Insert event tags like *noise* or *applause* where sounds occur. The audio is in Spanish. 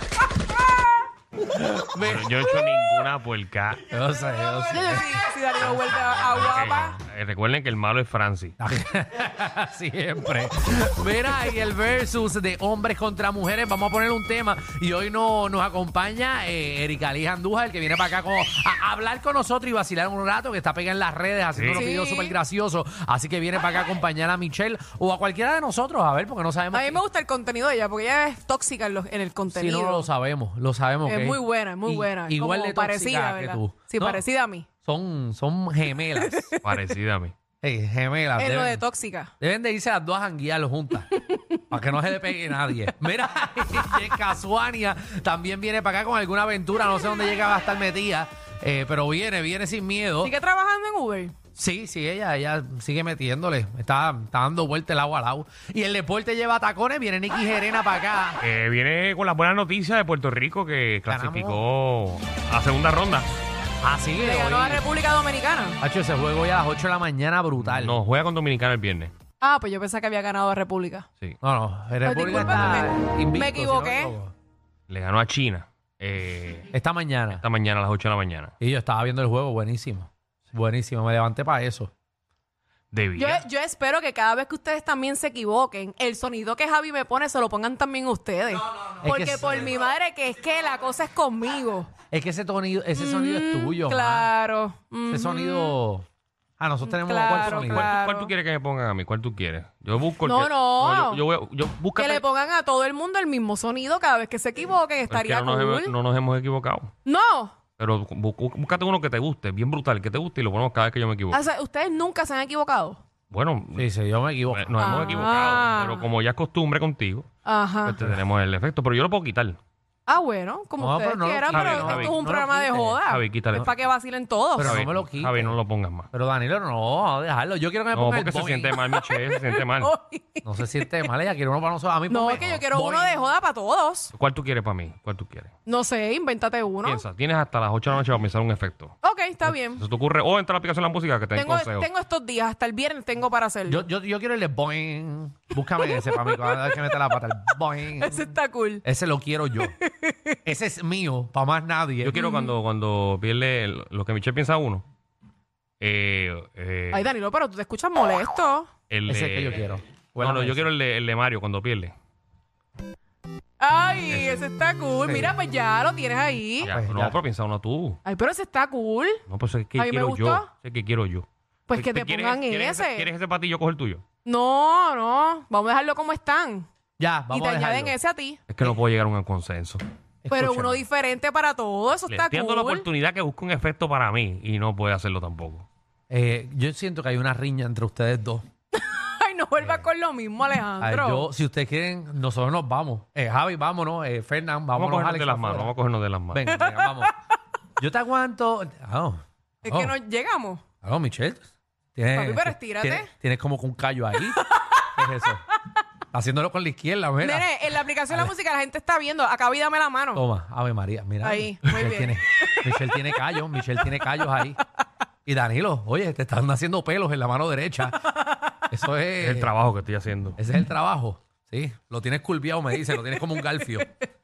Bueno, yo no he hecho ninguna puerca. Yo sé, yo *laughs* Yo, sé. yo, si, si Danilo vuelve a, a Guapa, Eh, recuerden que el malo es Francis. *laughs* Siempre. Mira, y el versus de hombres contra mujeres. Vamos a poner un tema. Y hoy no, nos acompaña eh, Erika Lija Andújar, que viene para acá con- a, a hablar con nosotros y vacilar un rato, que está pegada en las redes haciendo Sí. unos Sí. videos súper graciosos. Así que viene para acá a acompañar a Michelle o a cualquiera de nosotros, a ver, porque no sabemos. a mí me gusta el contenido de ella, porque ella es tóxica en, los- en el si contenido. no, no lo sabemos, lo sabemos. Es ¿ok? muy buena, es muy Y- buena. Es Igual como de parecida, parecida que ¿verdad? tú. Sí, No, parecida a mí. Son, son *laughs* gemelas. Parecida a mí. Ey, gemelas. Es lo deben- de tóxica. Deben de irse las dos a janguear *laughs* juntas. para que no se le pegue nadie. Mira, *laughs* Casuania también viene para acá con alguna aventura. No sé dónde llega, va a estar metida. eh, pero viene, viene sin miedo. Sigue trabajando en Uber. Oh. Sí, sí, ella, ella sigue metiéndole. Está, está dando vuelta el agua al agua. Y el deporte lleva tacones. Viene Nicky Gerena para acá. Eh, viene con las buenas noticias de Puerto Rico que Ganamos. clasificó a segunda ronda. Así que. Le ganó a hoy- República Dominicana. Hacho, ese juego ya a las 8 de la mañana, brutal. No, juega con Dominicana el viernes. Ah, pues yo pensaba que había ganado a República. Sí. No, no. el República discúlpame, está me- invicto, me si no equivoqué. equivoco. Le ganó a China eh, Esta mañana. esta mañana a las 8 de la mañana. Y yo estaba viendo el juego, buenísimo. Buenísimo, me levanté para eso. Pues Yo, Debía. yo espero que cada vez que ustedes también se equivoquen, el sonido que Javi me pone se lo pongan también ustedes. no. Porque Es que por sí. mi madre, que es que la cosa es conmigo. Es que ese, tonido, ese sonido es tuyo. ma. Claro. Ujú. Ese sonido. Ah, nosotros tenemos Claro, cuál sonido. ¿Cuál, tú- cuál claro. tú quieres que me pongan a mí? ¿Cuál tú quieres? Yo busco el No, que- no. yo, yo voy a- yo- Que búscate- le pongan a todo el mundo el mismo sonido cada vez que se equivoquen, Pero es que estaría no, nos hemos, cool. no nos hemos equivocado. No. Pero bu- bu- búscate uno que te guste, bien brutal, que te guste y lo ponemos cada vez que yo me equivoco. O sea, ustedes nunca se han equivocado. Bueno, Sí, sí, yo me equivoco. eh, nos hemos Ah. equivocado, pero como ya es costumbre contigo, Ajá. Ah. pues te tenemos el efecto. Pero yo lo puedo quitar. Ah, bueno, como No, ustedes pero no lo quieran, quiten, pero Javi, esto es un no lo programa de quiten. joda. Javi, quítale. Es para que vacilen todos. *laughs* Pero Javi, no me lo quites. Javi, no lo pongas más. Pero Danilo, no, déjalo. Yo quiero que me No, ponga el porque se Boeing. siente mal, Michelle, se siente mal. *laughs* No se siente mal, ella quiere uno para nosotros. A mí no, ponme- es que yo quiero Boeing. uno de joda para todos. ¿Cuál tú quieres para mí? ¿Cuál tú quieres? No sé, invéntate uno. Piensa, tienes hasta las 8 de la noche para pensar un efecto. Ok, está Mm. bien. Se te ocurre, o entra a la aplicación de la música que te den Tengo, consejos. tengo estos días, hasta el viernes tengo para hacerlo. Yo, yo, yo quiero el de Boing. Búscame ese para mí. Cada vez que mete la pata, el Boing. *laughs* *laughs* Ese está cool. Ese lo quiero yo. Ese es mío, para más nadie. Yo quiero cuando, cuando pierde el- lo que Michelle piensa uno. Eh, eh, Ay, Danilo, pero tú te escuchas molesto. el Ese de- que yo quiero. No, no, Huélame yo ese. quiero el de, el de Mario cuando pierde. Ay, ese está cool. Sí. Mira, pues ya lo tienes ahí. Ya, pues, no, ya. pero piensa uno tú. Ay, pero ese está cool. No, pues es que A mí me quiero gustó. yo. Es que quiero yo. Pues que ¿Tú te quieres- pongan quieres ese. ¿Quieres ese patillo coger el tuyo? No, no. Vamos a dejarlo como están. Ya, vamos y te a dejarlo. añaden ese a ti. Es que no puedo llegar a *laughs* un consenso. Pero Escúchame. uno diferente para todos. Eso Le está estoy dando la cool. oportunidad que busque un efecto para mí y no puede hacerlo tampoco. Eh, yo siento que hay una riña entre ustedes dos. Ay, no vuelvas con lo mismo, A ver, Alejandro. Eh, yo, si ustedes quieren, nosotros nos vamos. Eh, Javi, vámonos. Eh, Fernán, Vamos vámonos. a cogernos Alex, de las afuera. manos, vamos a cogernos de las manos. Venga, venga, vamos. Yo te aguanto. Ah, oh. Es que no llegamos. Ah, oh, Michelle. Tienes, Papi, pero estírate. Tienes, tienes como que un callo ahí. ¿Qué es eso? Haciéndolo con la izquierda, mira. Nene, en la aplicación de la música la gente está viendo. Acá y dame la mano. Toma, Ave María, mira. Ahí, muy bien. Tiene, Michelle tiene callos, Michelle tiene callos ahí. Y Danilo, oye, te están haciendo pelos en la mano derecha. Eso es. Es el trabajo que estoy haciendo. Ese eh, es el trabajo. Sí, lo tienes curviado, me dice, lo tienes como un garfio. Eso es